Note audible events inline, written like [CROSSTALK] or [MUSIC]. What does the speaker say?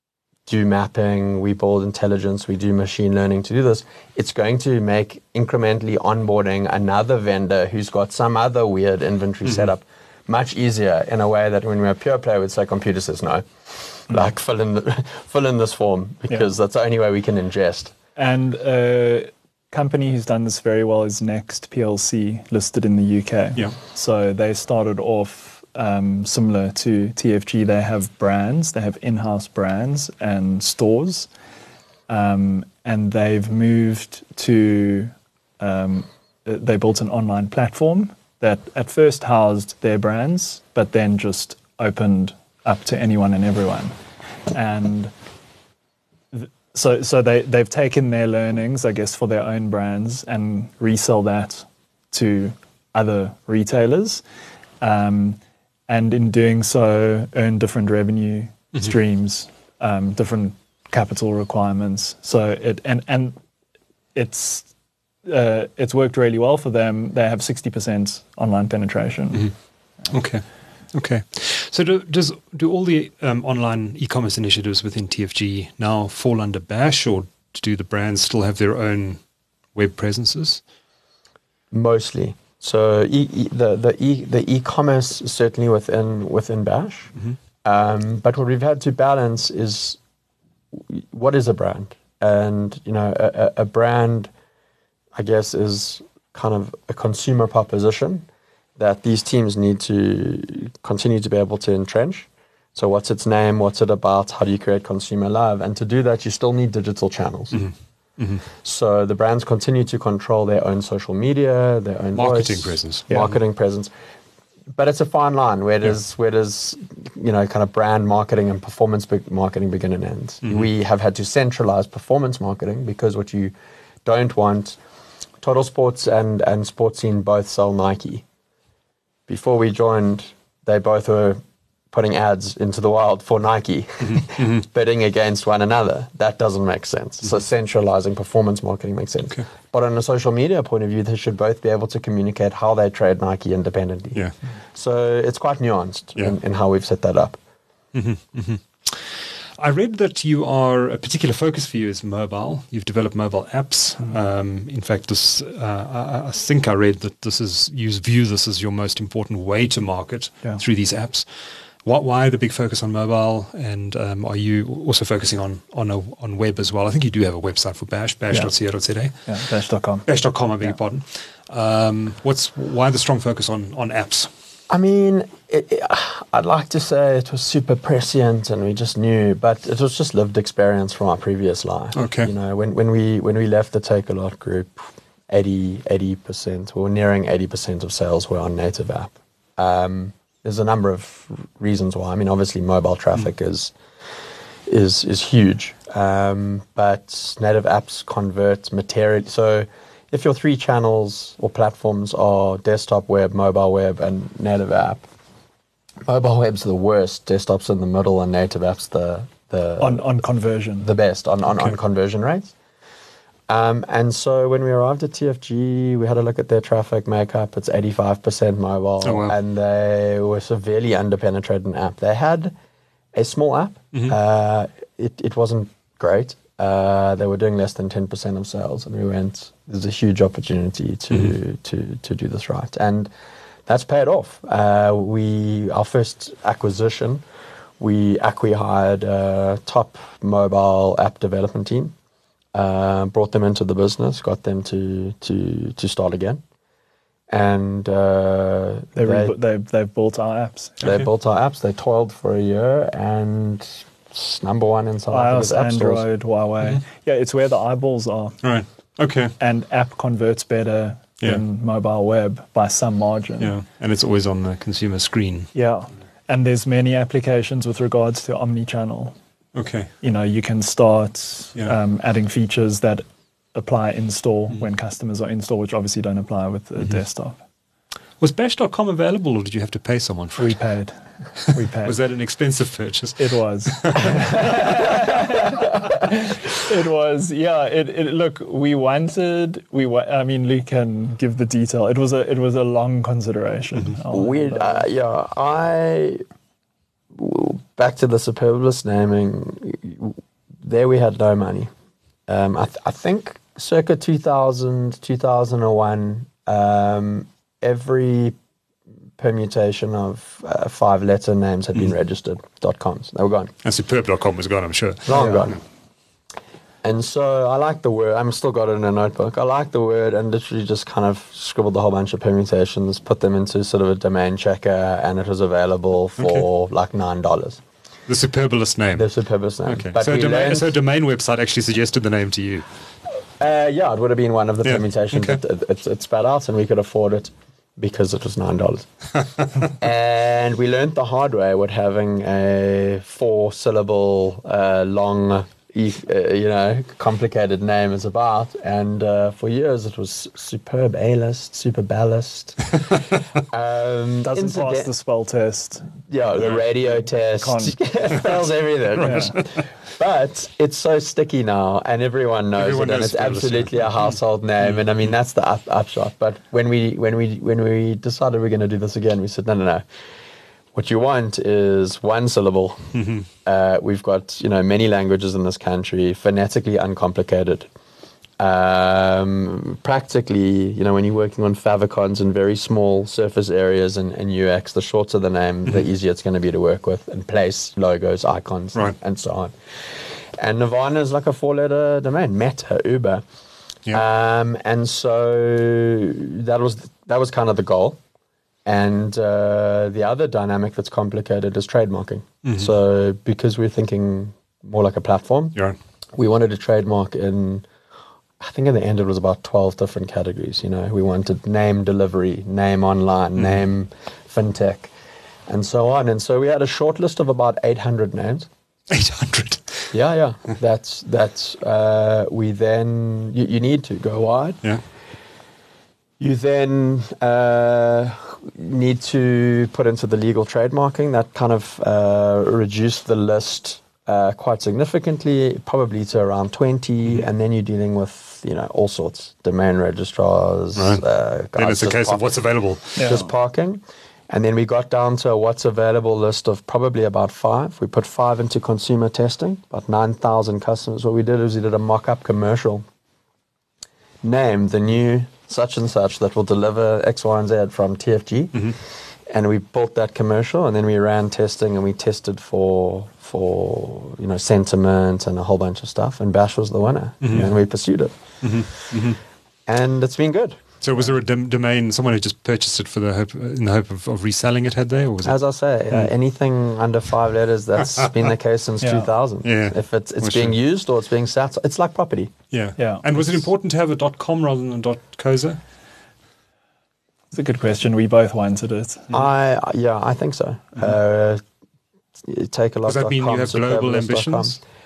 do mapping, we build intelligence, we do machine learning to do this, it's going to make incrementally onboarding another vendor who's got some other weird inventory mm-hmm. setup much easier in a way that when we're a pure player, would say computer says no. Mm. Like fill in the, [LAUGHS] fill in this form because that's the only way we can ingest. And a company who's done this very well is Next PLC, listed in the UK. Yeah. So they started off um, similar to TFG. They have brands, they have in house brands and stores. Um, and they've moved to, um, they built an online platform that at first housed their brands, but then just opened up to anyone and everyone. And so so they they've taken their learnings, I guess, for their own brands and resell that to other retailers, um, and in doing so, earn different revenue streams, um, different capital requirements. So it and and it's uh, it's worked really well for them. They have sixty percent online penetration. Okay. Okay. So do, does do all the um, online e-commerce initiatives within TFG now fall under Bash, or do the brands still have their own web presences? Mostly. So e- e- the the e- the e-commerce is certainly within within Bash, um, but what we've had to balance is what is a brand, and you know a a brand, I guess, is kind of a consumer proposition that these teams need to continue to be able to entrench. So what's its name? What's it about? How do you create consumer love? And to do that, you still need digital channels. Mm-hmm. Mm-hmm. So the brands continue to control their own social media, their own Marketing voice, presence. Yeah. marketing presence. But it's a fine line. Where does where does you know kind of brand marketing and performance be- marketing begin and end? Mm-hmm. We have had to centralize performance marketing because what you don't want, Totalsports and and Sportscene both sell Nike. Before we joined, they both were putting ads into the wild for Nike, mm-hmm. [LAUGHS] mm-hmm. bidding against one another. That doesn't make sense. So mm-hmm. centralizing performance marketing makes sense. Okay. But on a social media point of view, they should both be able to communicate how they trade Nike independently. Yeah. So it's quite nuanced Yeah. in, in how we've set that up. I read that you are a particular focus for you is mobile. You've developed mobile apps. Um, in fact, this uh, I, I think I read that this is you view this as your most important way to market Yeah. through these apps. Why, why the big focus on mobile? And um, are you also focusing on on a, on web as well? I think you do have a website for Bash, bash.co.za. Yeah, Bash.com. Bash.com, I beg Yeah. your pardon. Um, what's why the strong focus on on apps? I mean, it, it, I'd like to say it was super prescient and we just knew, but it was just lived experience from our previous life. Okay. You know, when, when we when we left the Takealot group, 80 percent, or nearing eighty percent of sales were on native app. Um, there's a number of reasons why. I mean, obviously, mobile traffic is is is huge, um, but native apps convert material. So, if your three channels or platforms are desktop web, mobile web, and native app, mobile web's the worst. Desktop's in the middle, and native apps the the On on conversion. the best on, on, Okay. on conversion rates. Um, and so when we arrived at TFG, we had a look at their traffic makeup. It's 85% mobile, Oh, wow. and they were severely underpenetrated in app. They had a small app. Mm-hmm. Uh, it, it wasn't great. Uh, they were doing less than 10% of sales, and we went, there's a huge opportunity to, Mm-hmm. to, to do this right. And that's paid off. Uh, we Our first acquisition, we acqui hired a top mobile app development team uh, brought them into the business, got them to to to start again, and uh, They, they, they've, they've built our apps. they Okay. built our apps. They toiled for a year, and it's number one in South Africa's iOS, app stores. Android, Huawei. Yeah, it's where the eyeballs are. Right. Okay. And app converts better Yeah. than mobile web by some margin. Yeah. And it's always on the consumer screen. Yeah. And there's many applications with regards to omni-channel. Okay. You know, you can start Yeah. Mm-hmm. um, adding features that apply in store when customers are in store, which obviously don't apply with a desktop. Was Bash.com available, or did you have to pay someone for We it? paid. We paid. Was that an expensive purchase? It was. it was. Yeah. It, it. Look, we wanted. We. Wa- I mean, Luke can give the detail. It was a. It was a long consideration. I'll- Weird. Uh, yeah, I w- back to the Superbalist naming. There we had no money. Um, I, th- I think circa 2000, 2001, um, every permutation of uh, five letter names had been registered. Dot coms. They were gone. And superb.com was gone, I'm sure. Long Yeah. gone. And so I like the word. I'm still got it in a notebook. I like the word and literally just kind of scribbled a whole bunch of permutations, put them into sort of a domain checker, and it was available for like nine dollars. The Superbalist name. The Superbalist name. Okay. But So domain, learned- so a domain website actually suggested the name to you. uh, yeah, it would have been one of the Yeah, permutations okay. that it, it, it spat out, and we could afford it because it was nine dollars. [LAUGHS] and we learned the hard way what having a four-syllable uh, long you, uh, you know complicated name is about. And uh, for years it was superb A list, super ballast. [LAUGHS] um, Doesn't pass the spell test. yeah, the radio test [LAUGHS] Can't- fails [LAUGHS] everything. Yeah. But it's so sticky now, and everyone knows Everyone it, and it's absolutely a household name. And I mean, that's the up, upshot. But when we when we when we decided we're going to do this again, we said, no, no, no. What you want is one syllable. Uh, we've got you know many languages in this country, phonetically uncomplicated. Um, practically, you know, when you're working on favicons and very small surface areas and, and UX, the shorter the name, the easier it's going to be to work with and place logos, icons, Right. and so on. And Nirvana is like a four-letter domain, Meta, Uber. Yeah. Um, and so that was that was kind of the goal. And uh, the other dynamic that's complicated is trademarking. So because we're thinking more like a platform, You're we wanted to trademark in I think in the end it was about 12 different categories, you know. We wanted name delivery, name online, name fintech, and so on. And so we had a short list of about 800 names. 800. Yeah, yeah. That's that's uh, we then you, you need to go wide. Yeah. You then uh, need to put into the legal trademarking. That kind of uh, reduced the list uh, quite significantly, probably to around 20. And then you're dealing with, you know, all sorts, domain registrars. Right. Uh, Then it's a case of what's available. Yeah. just parking. And then we got down to a what's available list of probably about five. We put five into consumer testing, about 9,000 customers. What we did is we did a mock up commercial. named the new such and such that will deliver X, Y, and Z from TFG. Mm-hmm. And we built that commercial and then we ran testing and we tested for for you know sentiment and a whole bunch of stuff and Bash was the winner mm-hmm. and we pursued it. Mm-hmm. And it's been good. So was there a dom- domain, someone who just purchased it for the hope, in the hope of, of reselling it, had they? Or was it? As I say, uh, anything under five letters, that's [LAUGHS] been the case since Yeah. 2000. Yeah. If it's it's For being sure. used or it's being sat, it's like property. yeah. Yeah. And was it important to have a dot .com rather than a .coza? It's a good question. We both wanted it. I yeah, I think so. Uh, Takealot. Does that mean you have global ambitions?